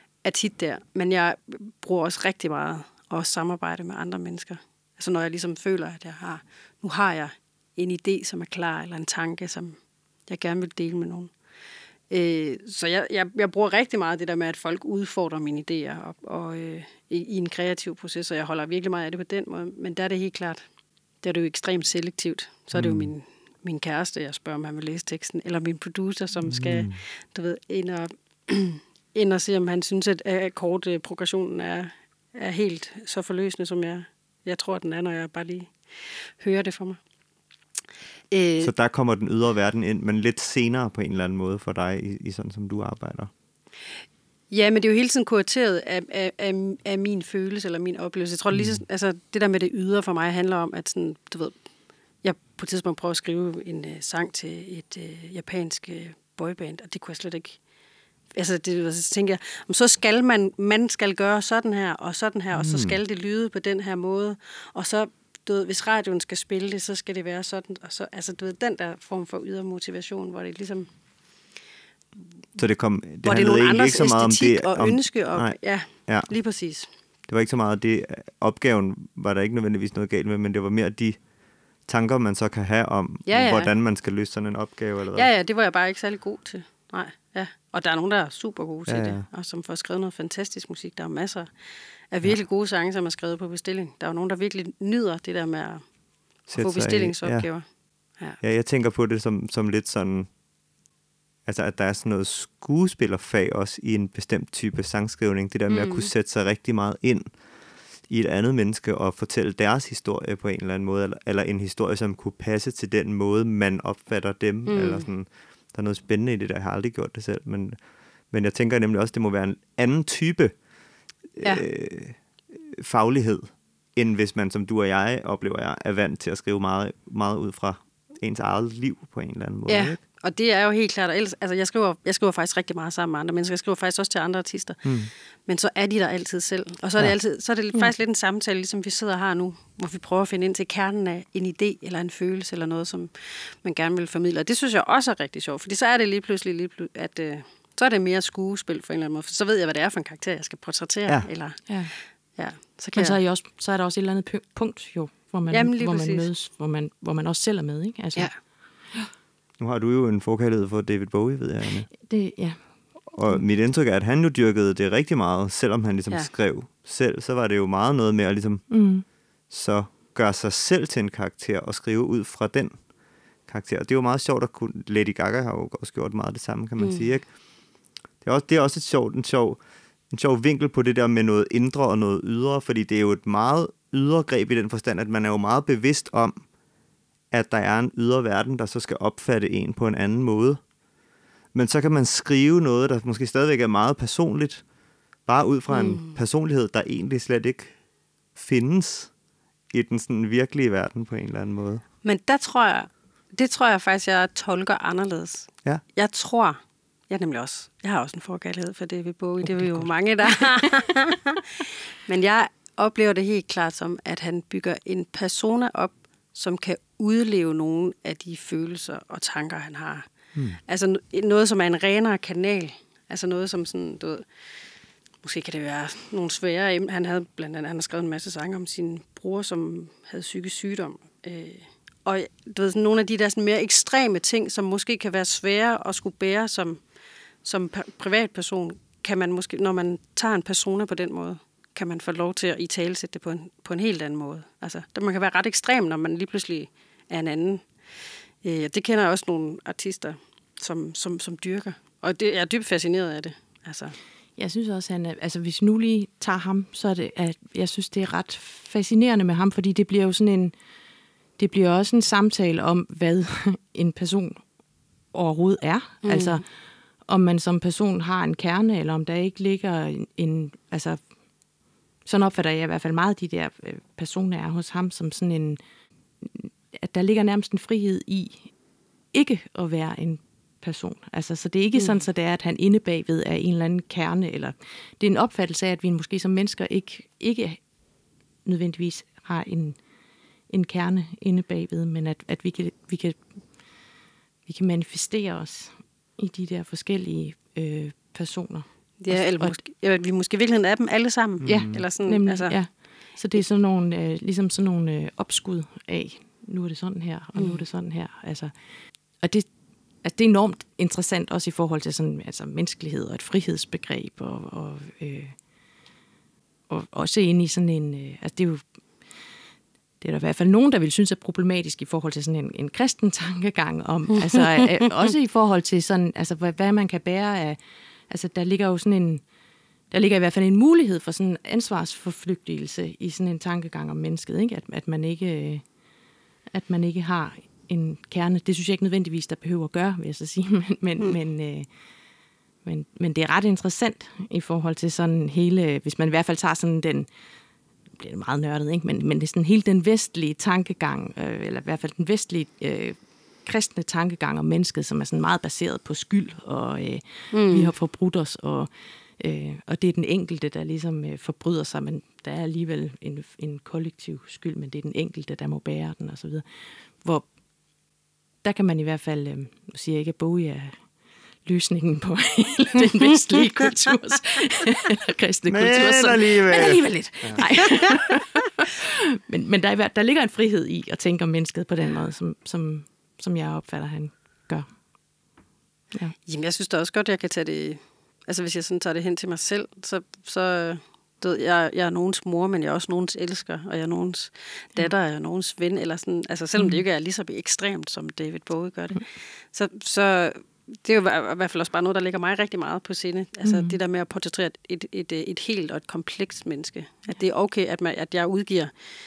er tit der. Men jeg bruger også rigtig meget at også samarbejde med andre mennesker. Altså når jeg ligesom føler, at jeg har, nu har jeg en idé, som er klar, eller en tanke, som jeg gerne vil dele med nogen. Øh, så jeg, jeg, jeg bruger rigtig meget det der med, at folk udfordrer mine idéer og, og, øh, i, i en kreativ proces, og jeg holder virkelig meget af det på den måde. Men der er det helt klart, der er det jo ekstremt selektivt. Så er det jo min, min kæreste, jeg spørger, om han vil læse teksten, eller min producer, som skal, du ved, ind og, ind og se, om han synes, at akkordprogressionen er, er helt så forløsende, som jeg, jeg tror, den er, når jeg bare lige hører det for mig. Øh, Så der kommer den ydre verden ind, men lidt senere på en eller anden måde for dig, i, i sådan som du arbejder. Ja, men det er jo hele tiden kurateret af, af, af, af min følelse eller min oplevelse. Jeg tror, mm. lige, så- altså, det der med det ydre for mig handler om, at sådan, du ved, jeg på et tidspunkt prøvede at skrive en uh, sang til et uh, japansk uh, boyband, og det kunne jeg slet ikke... Altså, det, så tænker jeg, "Jamen, så skal man, man skal gøre sådan her, og sådan her, mm. og så skal det lyde på den her måde, og så, du ved, hvis radioen skal spille det, så skal det være sådan, og så, altså, du ved, den der form for ydre motivation, hvor det ligesom, Så det kom, det hvor det er nogle andres ikke så meget om det. og om, ønske, og, nej, ja, ja, lige præcis. det var ikke så meget det. Opgaven var der ikke nødvendigvis noget galt med, men det var mere de tanker, man så kan have om, Ja, ja. hvordan man skal løse sådan en opgave. Eller hvad. Ja, ja, det var jeg bare ikke særlig god til. Nej, ja. Og der er nogen, der er super gode til Ja, ja, det, og som får skrevet noget fantastisk musik. Der er masser af virkelig gode sange, som er skrevet på bestilling. Der er jo nogen, der virkelig nyder det der med at, Sætte få bestillingsopgaver. Ja. Ja. Ja, jeg tænker på det som, som lidt sådan, altså at der er sådan noget skuespillerfag også i en bestemt type sangskrivning. Det der med mm. at kunne sætte sig rigtig meget ind i et andet menneske og fortælle deres historie på en eller anden måde, eller, eller en historie, som kunne passe til den måde, man opfatter dem. Mm. Eller sådan, der er noget spændende i det der. Jeg har aldrig gjort det selv, men, men jeg tænker nemlig også, det må være en anden type Ja. øh, faglighed, end hvis man, som du og jeg oplever, jeg er vant til at skrive meget, meget ud fra ens eget liv på en eller anden måde. ja. Ikke? Og det er jo helt klart, og ellers, altså jeg skriver, jeg skriver faktisk rigtig meget sammen med andre mennesker. Jeg skriver faktisk også til andre artister. Mm. Men så er de der altid selv. Og så er det, Ja. altid, så er det faktisk lidt en samtale, ligesom vi sidder her nu, hvor vi prøver at finde ind til kernen af en idé, eller en følelse, eller noget, som man gerne vil formidle. Og det synes jeg også er rigtig sjovt, fordi så er det lige pludselig, lige pludselig at øh, så er det mere skuespil for en eller anden måde. For så ved jeg, hvad det er for en karakter, jeg skal portrættere. Ja. Eller, Ja. ja, så kan Men så er, I også, så er der også et eller andet pu- punkt, jo, hvor man, Jamen, hvor man præcis. mødes, hvor man, hvor man også selv er med. Ikke? Altså, ja, Nu har du jo en forkærlighed for David Bowie, ved jeg, Anne. Det, ja. Og mit indtryk er, at han jo dyrkede det rigtig meget, selvom han ligesom ja. skrev selv, så var det jo meget noget med at ligesom Mm. så gøre sig selv til en karakter og skrive ud fra den karakter. Og det er jo meget sjovt at kunne... Lady Gaga har jo også gjort meget det samme, kan man mm. sige, ikke? Det er også, det er også et sjovt, en, sjov, en sjov vinkel på det der med noget indre og noget ydre, fordi det er jo et meget ydre greb i den forstand, at man er jo meget bevidst om, at der er en ydre verden, der så skal opfatte en på en anden måde. Men så kan man skrive noget, der måske stadigvæk er meget personligt, bare ud fra mm. en personlighed, der egentlig slet ikke findes i den sådan virkelige verden på en eller anden måde. Men der tror jeg, det tror jeg faktisk, jeg tolker anderledes. Ja. Jeg tror, jeg nemlig også, jeg har også en forkærlighed for David Bowie, det er vi jo mange, der. Men jeg oplever det helt klart som, at han bygger en persona op som kan udleve nogle af de følelser og tanker, han har. Mm. Altså noget, som er en renere kanal. Altså noget, som sådan, du ved, måske kan det være nogle svære emner. Han havde blandt andet han har skrevet en masse sange om sin bror, som havde psykisk sygdom. Øh, og du ved, sådan nogle af de der sådan mere ekstreme ting, som måske kan være svære at skulle bære som, som pri- privatperson, kan man måske, når man tager en persona på den måde, kan man få lov til at i tale sætte det på en, på en helt anden måde. Altså, der man kan være ret ekstrem, når man lige pludselig er en anden. Øh, det kender jeg også nogle artister, som, som, som dyrker. Og det, jeg er dybt fascineret af det. Altså, Jeg synes også, han er, altså hvis vi nu lige tager ham, så er det, at jeg synes, det er ret fascinerende med ham, fordi det bliver jo sådan en, det bliver også en samtale om, hvad en person overhovedet er. Mm. Altså, om man som person har en kerne, eller om der ikke ligger en, en altså, sådan opfatter jeg i hvert fald meget de der øh, personer er hos ham, som sådan en, at der ligger nærmest en frihed i ikke at være en person. Altså, så det er ikke mm. sådan, så det er, at han inde bagved er en eller anden kerne, eller det er en opfattelse af, at vi måske som mennesker ikke, ikke nødvendigvis har en, en kerne inde bagved, men at, at vi, kan, vi, kan, vi kan manifestere os i de der forskellige øh, personer. Ja, eller måske, ja, vi måske i virkeligheden er dem alle sammen. Ja, Eller sådan, Nemlig, altså, altså. ja. Så det er sådan nogle, øh, ligesom sådan nogle øh, opskud af, nu er det sådan her, og mm. nu er det sådan her. Altså, og det, altså, det er enormt interessant også i forhold til sådan, altså, menneskelighed og et frihedsbegreb, og, og, øh, og også ind i sådan en, øh, altså det er jo, det er der i hvert fald nogen, der vil synes er problematisk i forhold til sådan en, en kristen tankegang om, altså øh, også i forhold til sådan, altså hvad, hvad man kan bære af, altså der ligger jo sådan en, der ligger i hvert fald en mulighed for sådan en ansvarsforflygtigelse i sådan en tankegang om mennesket, ikke? At, at, man ikke, øh, at man ikke har en kerne. Det synes jeg ikke nødvendigvis, der behøver at gøre, vil jeg så sige. Men, men, mm. men, øh, men, men det er ret interessant i forhold til sådan hele, hvis man i hvert fald tager sådan den, det bliver meget nørdet, ikke? Men, men det er sådan hele den vestlige tankegang, øh, eller i hvert fald den vestlige øh, kristne tankegang om mennesket, som er sådan meget baseret på skyld, og øh, mm. vi har forbrudt os, og, øh, og det er den enkelte, der ligesom øh, forbryder sig, men der er alligevel en, en kollektiv skyld, men det er den enkelte, der må bære den, og så videre. Hvor der kan man i hvert fald, øh, siger jeg ikke, at Bowie er løsningen på hele den vestlige kulturs, eller kristne Men kultur. alligevel. Men alligevel lidt. Ja. Nej. men men der, er, der ligger en frihed i at tænke om mennesket på den måde, som, som, som jeg opfatter, han gør. Ja. Jamen, jeg synes da også godt, at jeg kan tage det... Altså, hvis jeg sådan tager det hen til mig selv, så... så du ved, jeg, jeg er nogens mor, men jeg er også nogens elsker, og jeg er nogens datter, og jeg er nogens ven, eller sådan, altså selvom det ikke er lige så ekstremt, som David Bowie gør det, så, så det er jo i hvert fald også bare noget, der ligger mig rigtig meget på sinde. Altså mm. det der med at portrættere et, et, et, et helt og et komplekst menneske. At det er okay, at, man, at jeg udgiver